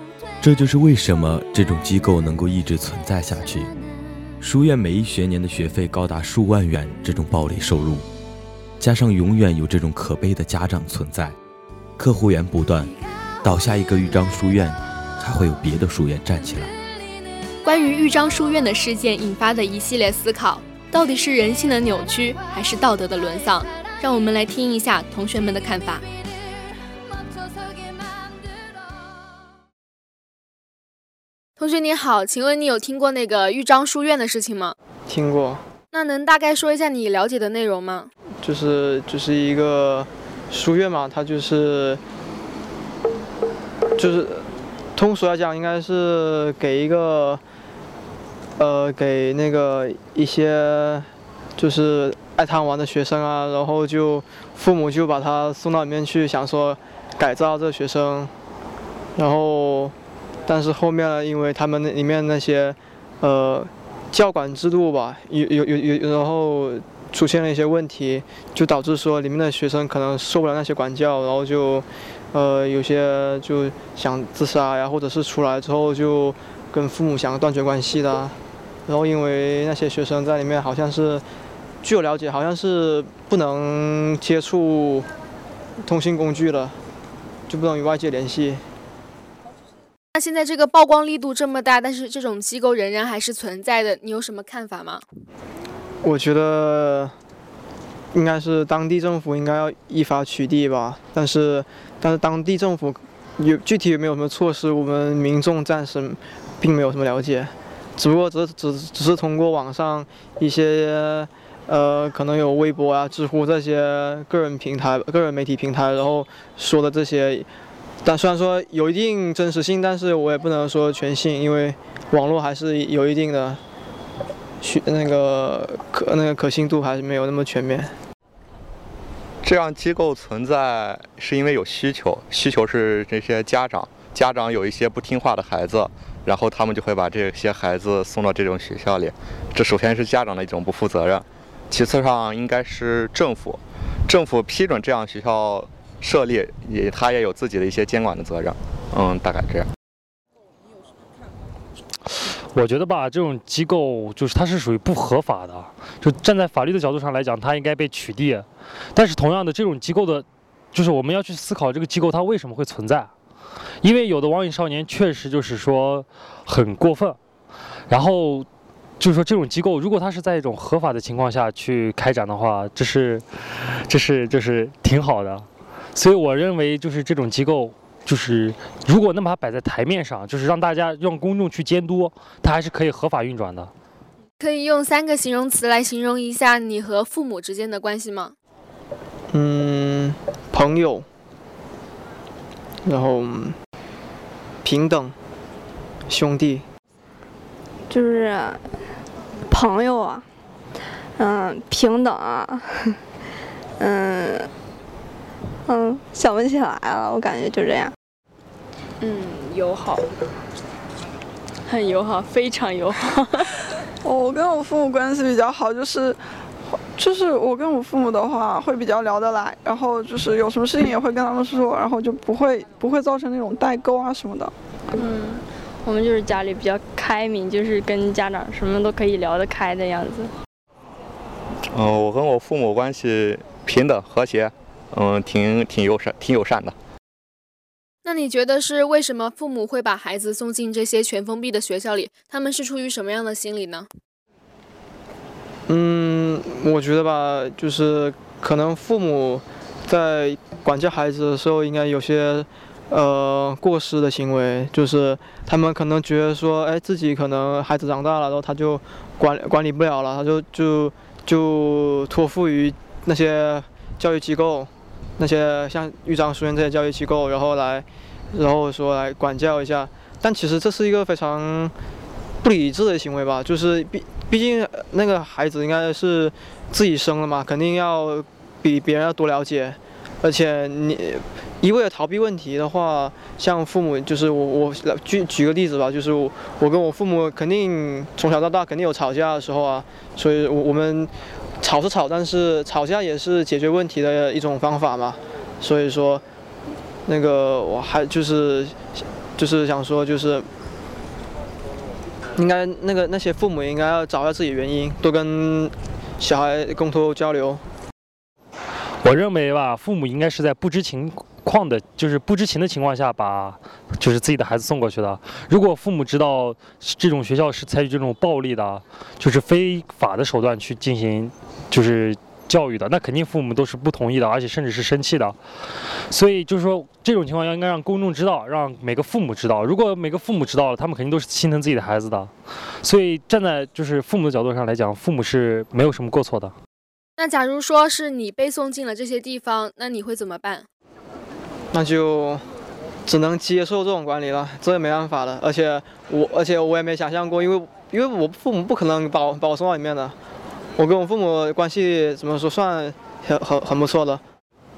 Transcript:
这就是为什么这种机构能够一直存在下去。书院每一学年的学费高达数万元，这种暴利收入，加上永远有这种可悲的家长存在。客户源不断，倒下一个豫章书院，还会有别的书院站起来。关于豫章书院的事件引发的一系列思考，到底是人性的扭曲，还是道德的沦丧？让我们来听一下同学们的看法。同学你好，请问你有听过那个豫章书院的事情吗？听过。那能大概说一下你了解的内容吗？就是就是一个。书院嘛，它就是就是通俗来讲，应该是给一个呃给那个一些就是爱贪玩的学生啊，然后就父母就把他送到里面去，想说改造这学生，然后，但是后面呢，因为他们那里面那些，呃，教管制度吧，有有有有，然后出现了一些问题，就导致说里面的学生可能受不了那些管教，然后就，呃，有些就想自杀呀，或者是出来之后就跟父母想断绝关系的，然后因为那些学生在里面好像是，据我了解，好像是不能接触通信工具的，就不能与外界联系。那现在这个曝光力度这么大，但是这种机构仍然还是存在的，你有什么看法吗？我觉得应该是当地政府应该要依法取缔吧，但是但是当地政府有具体有没有什么措施，我们民众暂时并没有什么了解，只不过只只只是通过网上一些呃可能有微博啊、知乎这些个人平台、个人媒体平台，然后说的这些。但虽然说有一定真实性，但是我也不能说全信，因为网络还是有一定的，需那个可那个可信度还是没有那么全面。这样机构存在是因为有需求，需求是这些家长，家长有一些不听话的孩子，然后他们就会把这些孩子送到这种学校里。这首先是家长的一种不负责任，其次上应该是政府，政府批准这样学校。设立也，他也有自己的一些监管的责任，嗯，大概这样。我觉得吧，这种机构就是它是属于不合法的，就站在法律的角度上来讲，它应该被取缔。但是同样的，这种机构的，就是我们要去思考这个机构它为什么会存在，因为有的网瘾少年确实就是说很过分，然后就是说这种机构如果它是在一种合法的情况下去开展的话，这是，这是就是挺好的。所以我认为，就是这种机构，就是如果能把它摆在台面上，就是让大家让公众去监督，它还是可以合法运转的。可以用三个形容词来形容一下你和父母之间的关系吗？嗯，朋友，然后平等，兄弟，就是朋友啊，嗯，平等啊，嗯。嗯，想不起来了，我感觉就这样。嗯，友好，很友好，非常友好。我跟我父母关系比较好，就是，就是我跟我父母的话会比较聊得来，然后就是有什么事情也会跟他们说，然后就不会不会造成那种代沟啊什么的。嗯，我们就是家里比较开明，就是跟家长什么都可以聊得开的样子。嗯，我跟我父母关系平等和谐。嗯，挺挺友善，挺友善的。那你觉得是为什么父母会把孩子送进这些全封闭的学校里？他们是出于什么样的心理呢？嗯，我觉得吧，就是可能父母在管教孩子的时候，应该有些呃过失的行为，就是他们可能觉得说，哎，自己可能孩子长大了，然后他就管管理不了了，他就就就托付于那些教育机构。那些像豫章书院这些教育机构，然后来，然后说来管教一下，但其实这是一个非常不理智的行为吧？就是毕毕竟那个孩子应该是自己生的嘛，肯定要比别人要多了解，而且你一味的逃避问题的话，像父母就是我我举举个例子吧，就是我我跟我父母肯定从小到大肯定有吵架的时候啊，所以我我们。吵是吵，但是吵架也是解决问题的一种方法嘛。所以说，那个我还就是就是想说，就是应该那个那些父母应该要找一下自己原因，多跟小孩沟通交流。我认为吧，父母应该是在不知情况的，就是不知情的情况下，把就是自己的孩子送过去的。如果父母知道这种学校是采取这种暴力的，就是非法的手段去进行。就是教育的，那肯定父母都是不同意的，而且甚至是生气的。所以就是说，这种情况要应该让公众知道，让每个父母知道。如果每个父母知道了，他们肯定都是心疼自己的孩子的。所以站在就是父母的角度上来讲，父母是没有什么过错的。那假如说是你被送进了这些地方，那你会怎么办？那就只能接受这种管理了，这也没办法的。而且我，而且我也没想象过，因为因为我父母不可能把我把我送到里面的。我跟我父母关系怎么说算很很很不错的。